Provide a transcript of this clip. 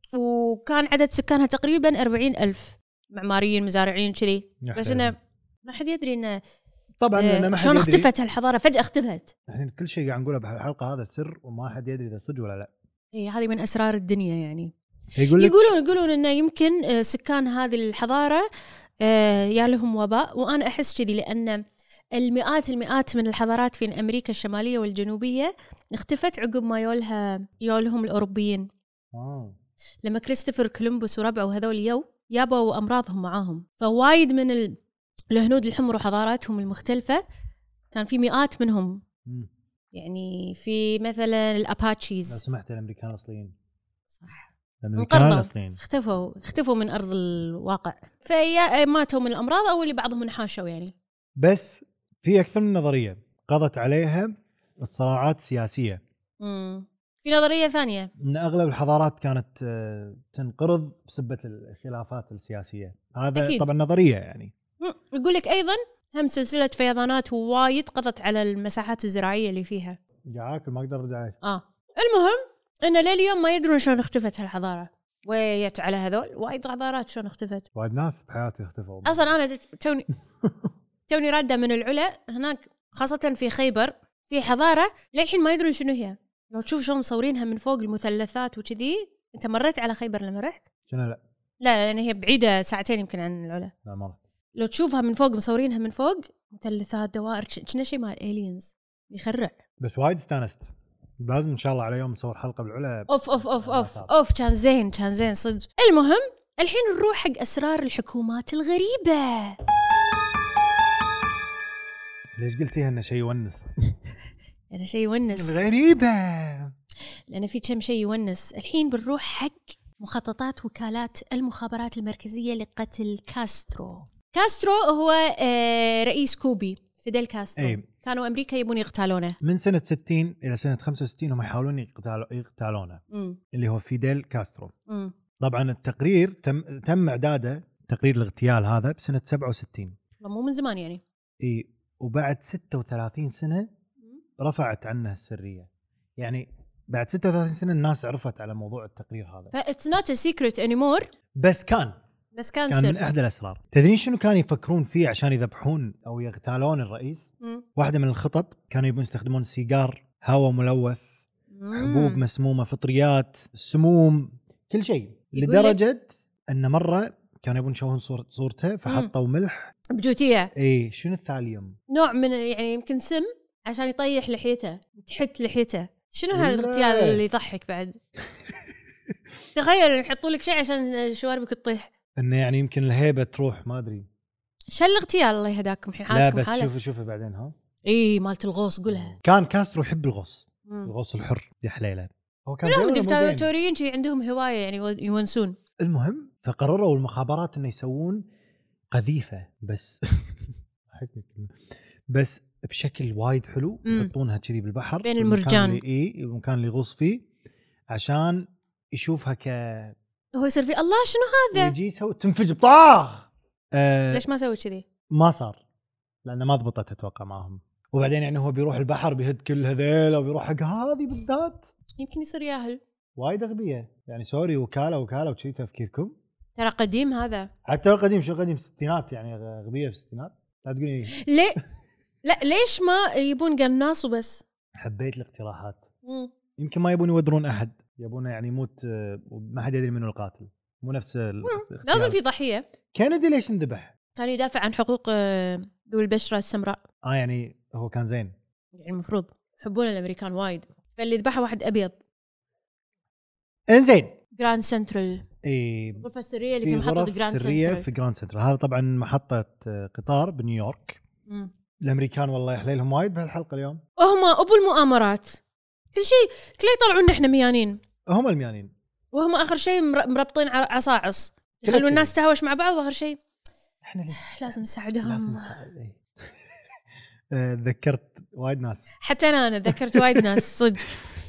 وكان عدد سكانها تقريبا أربعين ألف معماريين مزارعين كذي يا بس حلو. انه ما حد يدري انه طبعا آه، لان ما حد شلون يدري. اختفت هالحضاره فجاه اختفت احنا كل شيء قاعد نقوله بهالحلقه هذا سر وما حد يدري اذا صدق ولا لا اي إيه، هذه من اسرار الدنيا يعني يقول لك يقولون يقولون انه يمكن آه، سكان هذه الحضاره آه، يا لهم وباء وانا احس كذي لان المئات المئات من الحضارات في امريكا الشماليه والجنوبيه اختفت عقب ما يولها يولهم الاوروبيين آه. لما كريستوفر كولومبوس وربعه وهذول يو يابوا امراضهم معاهم فوايد من ال- الهنود الحمر وحضاراتهم المختلفه كان في مئات منهم مم. يعني في مثلا لو الاباتشيز سمحت الامريكان اصليين صح الامريكان انقرضوا. اصليين اختفوا اختفوا من ارض الواقع فيا ماتوا من الامراض او اللي بعضهم انحاشوا يعني بس في اكثر من نظريه قضت عليها الصراعات السياسيه امم في نظريه ثانيه ان اغلب الحضارات كانت آه، تنقرض بسبه الخلافات السياسيه هذا أكيد. طبعا نظريه يعني مم. يقول لك ايضا هم سلسله فيضانات وايد قضت على المساحات الزراعيه اللي فيها آه. جعاك ما اقدر ارجع عليك اه المهم ان لليوم ما يدرون شلون اختفت هالحضاره ويت على هذول وايد غدارات شلون اختفت وايد ناس بحياتي اختفوا اصلا انا دت- توني توني راده من العلا هناك خاصه في خيبر في حضاره للحين ما يدرون شنو هي لو تشوف شلون مصورينها من فوق المثلثات وكذي انت مريت على خيبر لما رحت شنو لا لا لان هي بعيده ساعتين يمكن عن العلا لا ما رحت. لو تشوفها من فوق مصورينها من فوق مثلثات دوائر كنا شيء مال الينز يخرع بس وايد استانست لازم ان شاء الله على يوم نصور حلقه بالعلا اوف اوف اوف اوف اوف كان زين كان زين صدق المهم الحين نروح حق اسرار الحكومات الغريبه ليش قلتي انه شيء يونس؟ هذا شيء يعني يونس غريبه لان في كم شيء يونس الحين بنروح حق مخططات وكالات المخابرات المركزيه لقتل كاسترو كاسترو هو آه، رئيس كوبي فيدل كاسترو اي كانوا امريكا يبون يغتالونه من سنه 60 الى سنه 65 هم يحاولون يقتال- يقتالونه امم اللي هو فيديل كاسترو امم طبعا التقرير تم تم اعداده تقرير الاغتيال هذا بسنه 67 مو من زمان يعني اي وبعد 36 سنه رفعت عنه السريه يعني بعد 36 سنه الناس عرفت على موضوع التقرير هذا فاتس نوت ا سيكريت انيمور بس كان بس كان كان من سر احدى الاسرار تدري شنو كانوا يفكرون فيه عشان يذبحون او يغتالون الرئيس مم. واحده من الخطط كانوا يبون يستخدمون سيجار هواء ملوث مم. حبوب مسمومه فطريات سموم كل شيء يقول لدرجه ان مره كانوا يبون يشوهون صور- صورته فحطوا ملح بجوتيه اي شنو الثاليوم نوع من يعني يمكن سم عشان يطيح لحيته تحت لحيته شنو لا. هالاغتيال اللي يضحك بعد تخيل يحطوا لك شيء عشان شواربك تطيح انه يعني يمكن الهيبه تروح ما ادري شو الاغتيال الله يهداكم الحين لا حالتكم بس حاله شوفي شوفي بعدين ها اي مالت الغوص قولها كان كاسترو يحب الغوص مم. الغوص الحر يا حليله هو كان هم زين ولا مو زين؟ دكتاتوريين شي عندهم هوايه يعني يو- يونسون المهم فقرروا المخابرات انه يسوون قذيفه بس ضحكني الكلمة. بس بشكل وايد حلو مم. يحطونها كذي بالبحر إمم. بين بالمكان المرجان. اللي اي المكان اللي يغوص فيه عشان يشوفها ك هو يصير في الله شنو هذا؟ ويجي يسوي تنفجر طاخ آه ليش ما سويت كذي؟ ما صار لانه ما ضبطت اتوقع معهم وبعدين يعني هو بيروح البحر بيهد كل هذيلا وبيروح حق هذه بالذات يمكن يصير ياهل وايد اغبيه يعني سوري وكاله وكاله وشي تفكيركم ترى قديم هذا حتى لو قديم شو قديم ستينات يعني غ- غبيه في الستينات لا تقولي ليه؟ لا ليش ما يبون قناص وبس؟ حبيت الاقتراحات مم. يمكن ما يبون يودرون احد يبون يعني يموت آه، وما حد يدري منو القاتل مو نفس ال- الاختيار. لازم في ضحيه كندي ليش انذبح؟ كان يدافع عن حقوق آه، ذوي البشره السمراء اه يعني هو كان زين يعني المفروض يحبون الامريكان وايد فاللي ذبحه واحد ابيض انزين جراند سنترال اي الغرفه السريه اللي في إيه، في محطه غرف جراند سريه سنترال في جراند سنترال هذا طبعا محطه آه، قطار بنيويورك مم. الامريكان والله يحليلهم وايد بهالحلقه اليوم وهم ابو المؤامرات كل شيء كل يطلعون احنا ميانين هم الميانين وهم اخر شيء مر- مربطين ع- عصاعص كذا يخلون كذا. الناس تهاوش مع بعض واخر شيء احنا ليش لازم نساعدهم لازم نساعد إي. آه، تذكرت وايد ناس حتى انا انا ذكرت وايد ناس صدق